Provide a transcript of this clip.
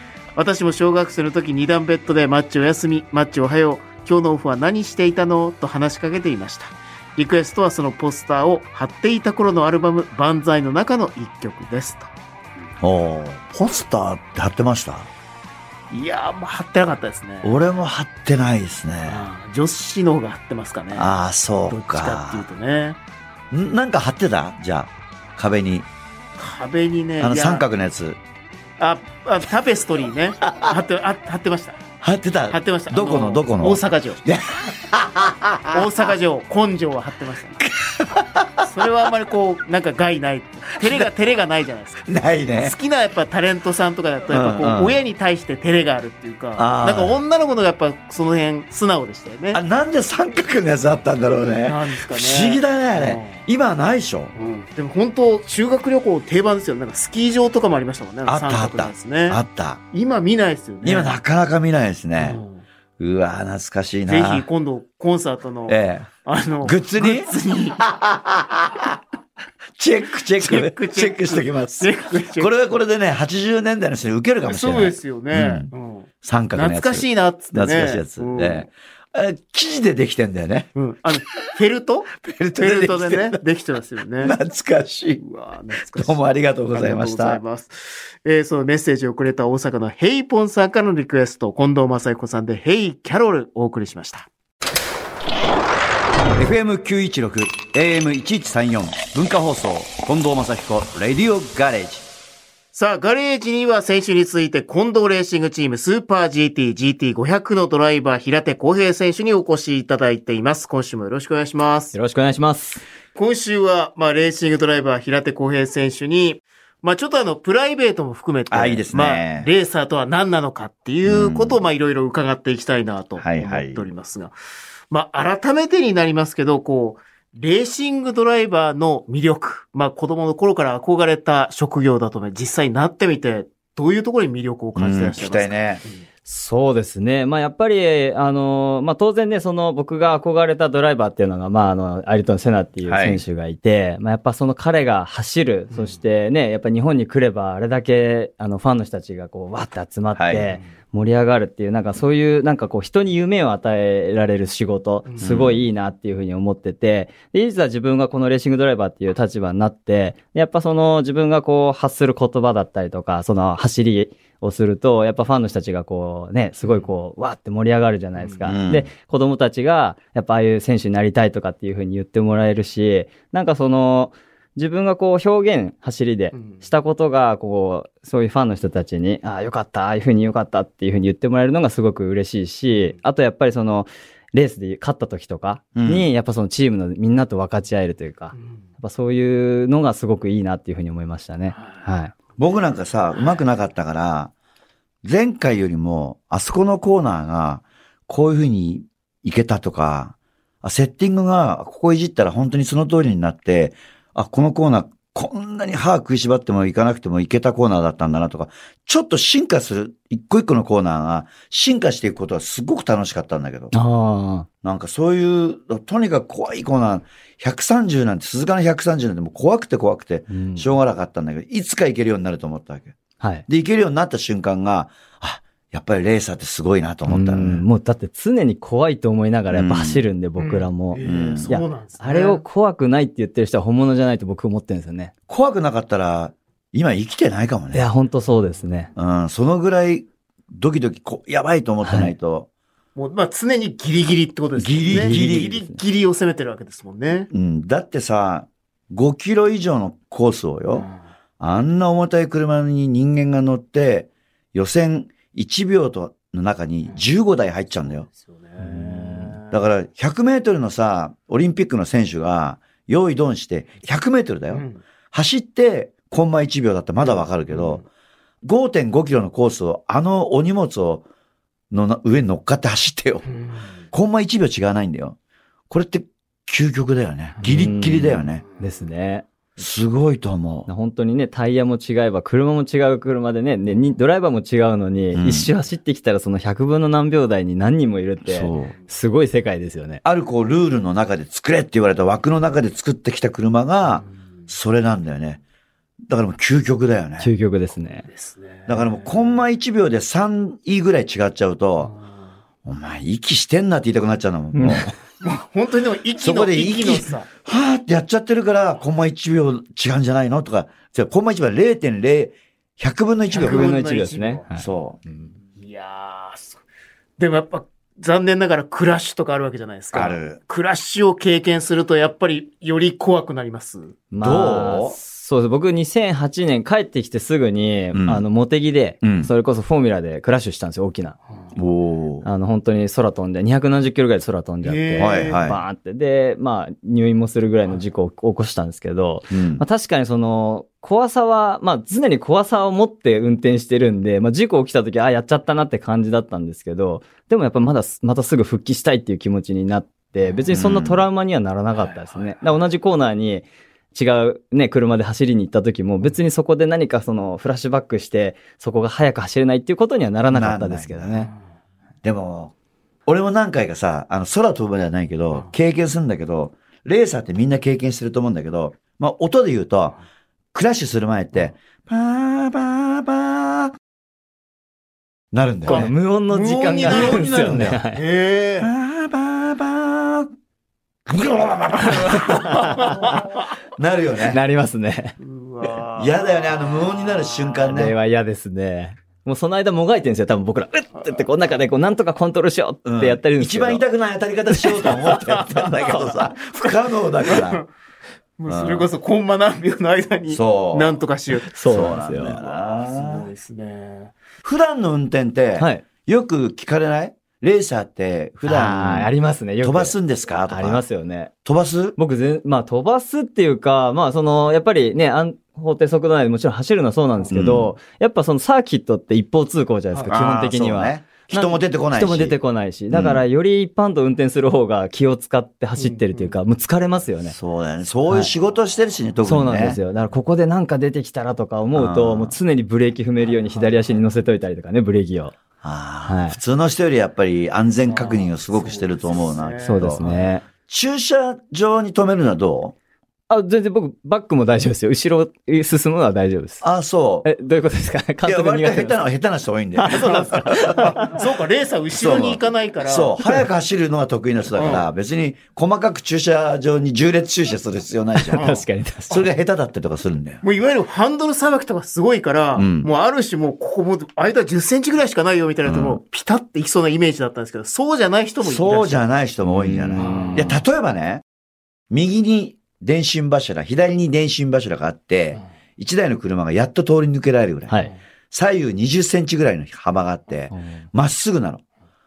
私も小学生の時二段ベッドでマッチお休み、マッチおはよう、今日のオフは何していたのと話しかけていました。リクエストはそのポスターを貼っていた頃のアルバム、万歳の中の一曲ですと。おーポスターって貼ってましたいやー、もう貼ってなかったですね。俺も貼ってないですね。あー女子の方が貼ってますかね。ああ、そどうっちかか。っていうとね、んなんか貼ってたじゃあ、壁に。壁にね、あのいや三角のやつ。あ、あタペストリーね。貼って、あ貼ってました。貼ってた貼ってました。どこあのどこの大阪城。大阪城、根性は貼ってました、ね。それはあんまりこう、なんか害ない。照れが、照れがないじゃないですか。ないね好。きなやっぱタレントさんとかだと、やっぱこう、うんうん親に対して照れがあるっていうか、あーなんか女の子のやっぱその辺素直でしたよねあ、。なんで三角のやつあったんだろうね。なんですかね。不思議だね、あれ。今はないでしょ。うん。うんでも本当、修学旅行定番ですよね。なんかスキー場とかもありましたもんね。あった三角のやつねあった。今見ないですよね。今なかなか見ないですうね。んうわ懐かしいな。ぜひ今度コンサートの、ええ。あの、グッズにグッズに チェック、チェチェッック。クチェックしてきます。ここれれはこれでね、80年代の人に受けるかもしれそうなでい。すよね。うん三角のや懐つ。かしいなっつってね。懐かしいやつ。うんええ。あ生地でできてんだよ ね。うんあの、フェ ルトベルトフェでルでトきてでるね、できてますよね。懐かしい。うわ懐かしい。どうもありがとうございましあたりがとう。ございます。えーそのメッセージをくれた大阪のヘイポンさんからのリクエスト、近藤正彦さんでヘイキャロルお送りしました。 FM916、AM1134、文化放送、近藤正彦、レディオガレージ。さあ、ガレージには先週に続いて、近藤レーシングチームスーパー GT、GT500 のドライバー、平手康平選手にお越しいただいています。今週もよろしくお願いします。よろしくお願いします。今週は、まあ、レーシングドライバー、平手康平選手に、まあ、ちょっとあの、プライベートも含めて、あいいですねまあ、レーサーとは何なのかっていうことを、まあ、いろいろ伺っていきたいなと思はいはいっておりますが、まあ、改めてになりますけど、こう、レーシングドライバーの魅力、まあ、子供の頃から憧れた職業だと思います実際になってみて、どういうところに魅力を感じてらっしゃいますか、ね。そうですね。まあ、やっぱり、あの、まあ、当然ね、その、僕が憧れたドライバーっていうのが、まあ、あの、アイルトン・セナっていうはい選手がいて、まあ、やっぱその彼が走る、そしてね、やっぱ日本に来れば、あれだけ、あの、ファンの人たちがこう、わって集まって、はい盛り上がるっていう、なんかそういう、なんかこう人に夢を与えられる仕事う、んすごいいいなっていうふうに思ってて、で、実は自分がこのレーシングドライバーっていう立場になって、やっぱその自分がこう発する言葉だったりとか、その走りをすると、やっぱファンの人たちがこうね、すごいこう、わーって盛り上がるじゃないですか。うんで、子供たちが、やっぱああいう選手になりたいとかっていうふうに言ってもらえるし、なんかその、自分がこう表現、走りでうんしたことが、こう、そういうファンの人たちに、ああ、よかった、ああいうふうによかったっていうふうに言ってもらえるのがすごく嬉しいし、あとやっぱりその、レースで勝った時とかに、やっぱそのチームのみんなと分かち合えるというか、やっぱそういうのがすごくいいなっていうふうに思いましたね。はい。僕なんかさ、うまくなかったから、前回よりも、あそこのコーナーが、こういうふうにいけたとか、あセッティングが、ここいじったら本当にその通りになって、あ、このコーナー、こんなに歯食いしばってもいかなくてもいけたコーナーだったんだなとか、ちょっと進化する、一個一個のコーナーが進化していくことはすごく楽しかったんだけど。あなんかそういう、とにかく怖いコーナー、130なんて、鈴鹿の130なんてもう怖くて怖くて、あ。うんしょうがなかったんだけど、いつか行けるようになると思ったわけ。はい。で、行けるようになった瞬間が、あ、やっぱりレーサーってすごいなと思ったのうんね。もうだって常に怖いと思いながらやっぱ走るんで、僕らも。ええうんそうなんですね。あれを怖くないって言ってる人は本物じゃないと僕思ってるんですよね。怖くなかったら、今生きてないかもいね。や、本当そうですね。うん、そのぐらい、ドキドキこ、やばいと思ってないと、もう、まあ、常にギリギリってことですもんね。ギリギリギリギリを攻めてるわけですもんね。うん、だってさ、5キロ以上のコースをよ、うあんな重たい車に人間が乗って、予選1秒との中に15台入っちゃうんだよん。ですよねんだから、100メートルのさ、オリンピックの選手が、用意ドンして、100メートルだよ。うん走って、コンマ1秒だったらまだわかるけど、5.5キロのコースを、あのお荷物を、のな上に乗っかって走ってよう。んコンマ1秒違わないんだよ。これって、究極だよね。ギリッギリだよね。ですね。すごいと思う。本当にね、タイヤも違えば、車も違う車でね、ねにドライバーも違うのに、うん一周走ってきたらその100分の何秒台に何人もいるって、そう。すごい世界ですよね。あるこう、ルールの中で作れって言われた枠の中で作ってきた車が、それなんだよね。だからもう究極だよね。究極ですね。ですね。だからもうコンマ1秒で3位ぐらい違っちゃうと、うんお前息してんなって言いたくなっちゃうのもん。うんもう本当にでも息そのこで息息のさ。はーってやっちゃってるから、コンマ1秒違うんじゃないのとか、じゃあコンマ1秒0.0、100分の1 100秒。分の1秒ですね。はいそう。いやー、そうでもやっぱ残念ながらクラッシュとかあるわけじゃないですか。ある。クラッシュを経験するとやっぱりより怖くなります。まあ、どうそうです。僕2008年帰ってきてすぐに、うんあの、モテギで、うんそれこそフォーミュラでクラッシュしたんですよ、大きな。おーあの、本当に空飛んで、270キロぐらい空飛んじゃって、へーはいはいバーンって。で、まあ、入院もするぐらいの事故を起こしたんですけど、うんまあ、確かにその、怖さは、まあ、常に怖さを持って運転してるんで、まあ、事故起きた時、あ、やっちゃったなって感じだったんですけど、でもやっぱまだ、またすぐ復帰したいっていう気持ちになって、別にそんなトラウマにはならなかったですうんね。だから同じコーナーに、違うね、車で走りに行った時も、別にそこで何かその、フラッシュバックして、そこが早く走れないっていうことにはならなかったですけどなんないんねだ。でも、俺も何回かさ、あの、空飛ぶではないけど、経験するんだけど、レーサーってみんな経験してると思うんだけど、まあ、音で言うと、クラッシュする前って、パーパーパー、なるんだこよのね。無音の時間があるんですよ無ね。音になはるんだいへパーパーパー、ブロロロロロロ なるよね。なりますね。ーうわ ー嫌だよねあの無音になる瞬間あねれは嫌ですね。もうその間もがいてるんですよ、多分僕ら。うっってって、この中でこう、なんとかコントロールしようってやったりるんですけ一ど、番痛くない当たり方しようと思ってやったんだけどさ、 不可能だから。もうそれこそコンマ何秒の間にそう。なんとかしよう。そうなんそうですよ。なんだよすなごいですね。普段の運転って、はい。よく聞かれないレーサーって普あーあ段りますね。よく飛ばすんですかとか。ありますよね。飛ばす僕全、まあ飛ばすっていうか、まあその、やっぱりね、安法定速度内でもちろん走るのはそうなんですけど、やっぱそのサーキットって一方通行じゃないですか、基本的には。あーそうね人も出てこないし。人も出てこないし。だから、より一般道運転する方が気を使って走ってるというか、もう疲れますよね。そうだよね。そういう仕事してるしね、特にね。そうなんですよ。だからここでなんか出てきたらとか思うと、うんもう常にブレーキ踏めるように左足に乗せといたりとかね、ブレーキを。あーはい普通の人よりやっぱり安全確認をすごくしてると思うな。あーそうですね。駐車場に止めるのはどあ、全然僕、バックも大丈夫ですよ。後ろえ進むのは大丈夫です。あ、そう。え、どういうことですかい監や、督割苦と手下手ですな、下手な人多いんで。そうなんですか。そうか、レーサー後ろに行かないから。そう。早く走るのが得意な人だから、別に細かく駐車場に重列駐車する必要ないじゃん。確かに確かに。それが下手だったりとかするんだよ。もういわゆるハンドルさばきとかすごいから、うんもうある種もうここもう間10センチぐらいしかないよみたいなともうピタっていきそうなイメージだったんですけど、そうじゃない人もいらっしゃる。そうじゃない人も多いんじゃうなんいいや、例えばね、右に電信柱、左に電信柱があって、一台の車がやっと通り抜けられるぐらい。はい。左右20センチぐらいの幅があって、まっすぐなの。